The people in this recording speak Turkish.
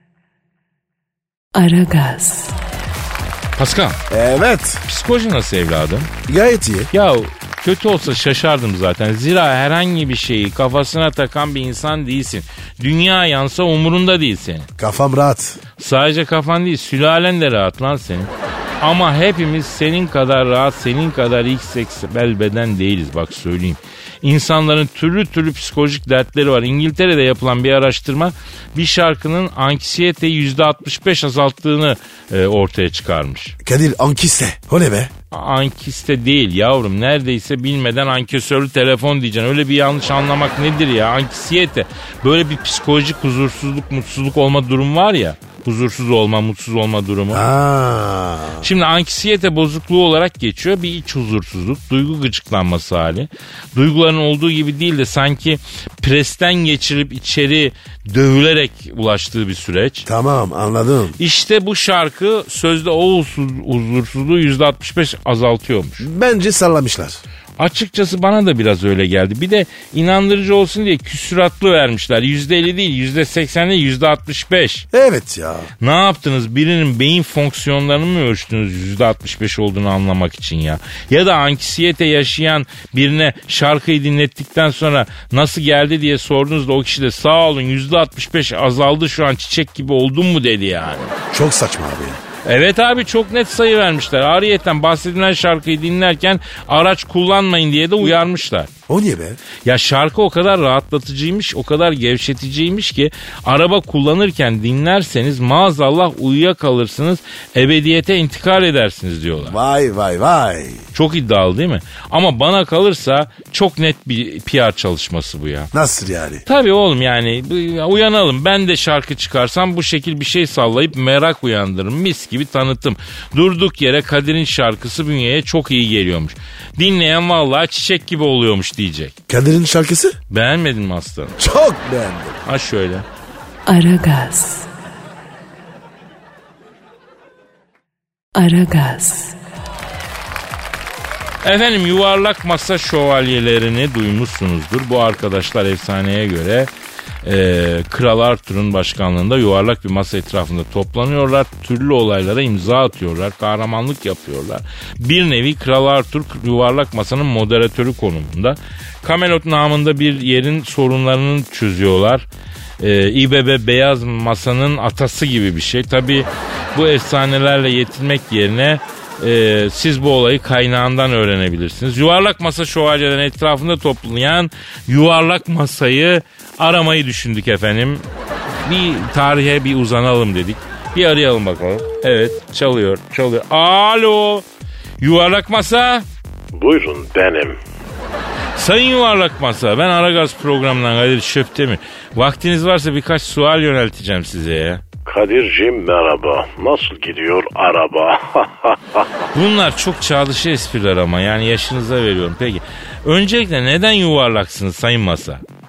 Aragaz. Pascal Evet. psikoloji nasıl evladım? Gayet iyi. Ya kötü olsa şaşardım zaten. Zira herhangi bir şeyi kafasına takan bir insan değilsin. Dünya yansa umurunda değil senin. Kafam rahat. Sadece kafan değil sülalen de rahat lan senin. Ama hepimiz senin kadar rahat, senin kadar XXL beden değiliz bak söyleyeyim. İnsanların türlü türlü psikolojik dertleri var. İngiltere'de yapılan bir araştırma bir şarkının anksiyeteyi %65 azalttığını e, ortaya çıkarmış. Kadir ankiste. O ne be? Ankiste değil yavrum neredeyse bilmeden ankesörlü telefon diyeceksin. Öyle bir yanlış anlamak nedir ya anksiyete. Böyle bir psikolojik huzursuzluk mutsuzluk olma durum var ya. Huzursuz olma mutsuz olma durumu. Aa. Şimdi anksiyete bozukluğu olarak geçiyor. Bir iç huzursuzluk, duygu gıcıklanması hali. Duyguların olduğu gibi değil de sanki presten geçirip içeri dövülerek ulaştığı bir süreç. Tamam anladım. İşte bu şarkı sözde o huzursuz- huzursuzluğu %65 azaltıyormuş. Bence sallamışlar. Açıkçası bana da biraz öyle geldi. Bir de inandırıcı olsun diye küsüratlı vermişler. %50 değil %80 değil %65. Evet ya. Ne yaptınız? Birinin beyin fonksiyonlarını mı ölçtünüz %65 olduğunu anlamak için ya? Ya da anksiyete yaşayan birine şarkıyı dinlettikten sonra nasıl geldi diye sordunuz da o kişi de sağ olun %65 azaldı şu an çiçek gibi oldun mu dedi yani. Çok saçma abi. ya. Evet abi çok net sayı vermişler. Ariyetten bahsedilen şarkıyı dinlerken araç kullanmayın diye de uyarmışlar. O niye be? Ya şarkı o kadar rahatlatıcıymış, o kadar gevşeticiymiş ki araba kullanırken dinlerseniz maazallah uyuyakalırsınız, ebediyete intikal edersiniz diyorlar. Vay vay vay. Çok iddialı değil mi? Ama bana kalırsa çok net bir PR çalışması bu ya. Nasıl yani? Tabii oğlum yani bu- uyanalım. Ben de şarkı çıkarsam bu şekil bir şey sallayıp merak uyandırırım. Mis gibi tanıtım. Durduk yere Kadir'in şarkısı bünyeye çok iyi geliyormuş. Dinleyen vallahi çiçek gibi oluyormuş diyecek. Kadir'in şarkısı? Beğenmedin mi aslanım? Çok beğendim. Ha şöyle. Aragaz. Aragaz. Efendim yuvarlak masa şövalyelerini duymuşsunuzdur. Bu arkadaşlar efsaneye göre e, Kral Arthur'un başkanlığında yuvarlak bir masa etrafında toplanıyorlar. Türlü olaylara imza atıyorlar. Kahramanlık yapıyorlar. Bir nevi Kral Arthur yuvarlak masanın moderatörü konumunda. Camelot namında bir yerin sorunlarını çözüyorlar. E, İBB Beyaz Masa'nın atası gibi bir şey. Tabi bu efsanelerle yetinmek yerine ee, siz bu olayı kaynağından öğrenebilirsiniz. Yuvarlak masa şövalyelerin etrafında toplayan yuvarlak masayı aramayı düşündük efendim. Bir tarihe bir uzanalım dedik. Bir arayalım bakalım. Evet çalıyor çalıyor. Alo yuvarlak masa. Buyurun benim. Sayın yuvarlak masa ben Aragaz programından Kadir Şöptemir. Vaktiniz varsa birkaç sual yönelteceğim size ya. Kadir'cim merhaba. Nasıl gidiyor araba? Bunlar çok çağdışı espriler ama yani yaşınıza veriyorum. Peki öncelikle neden yuvarlaksınız sayın masa?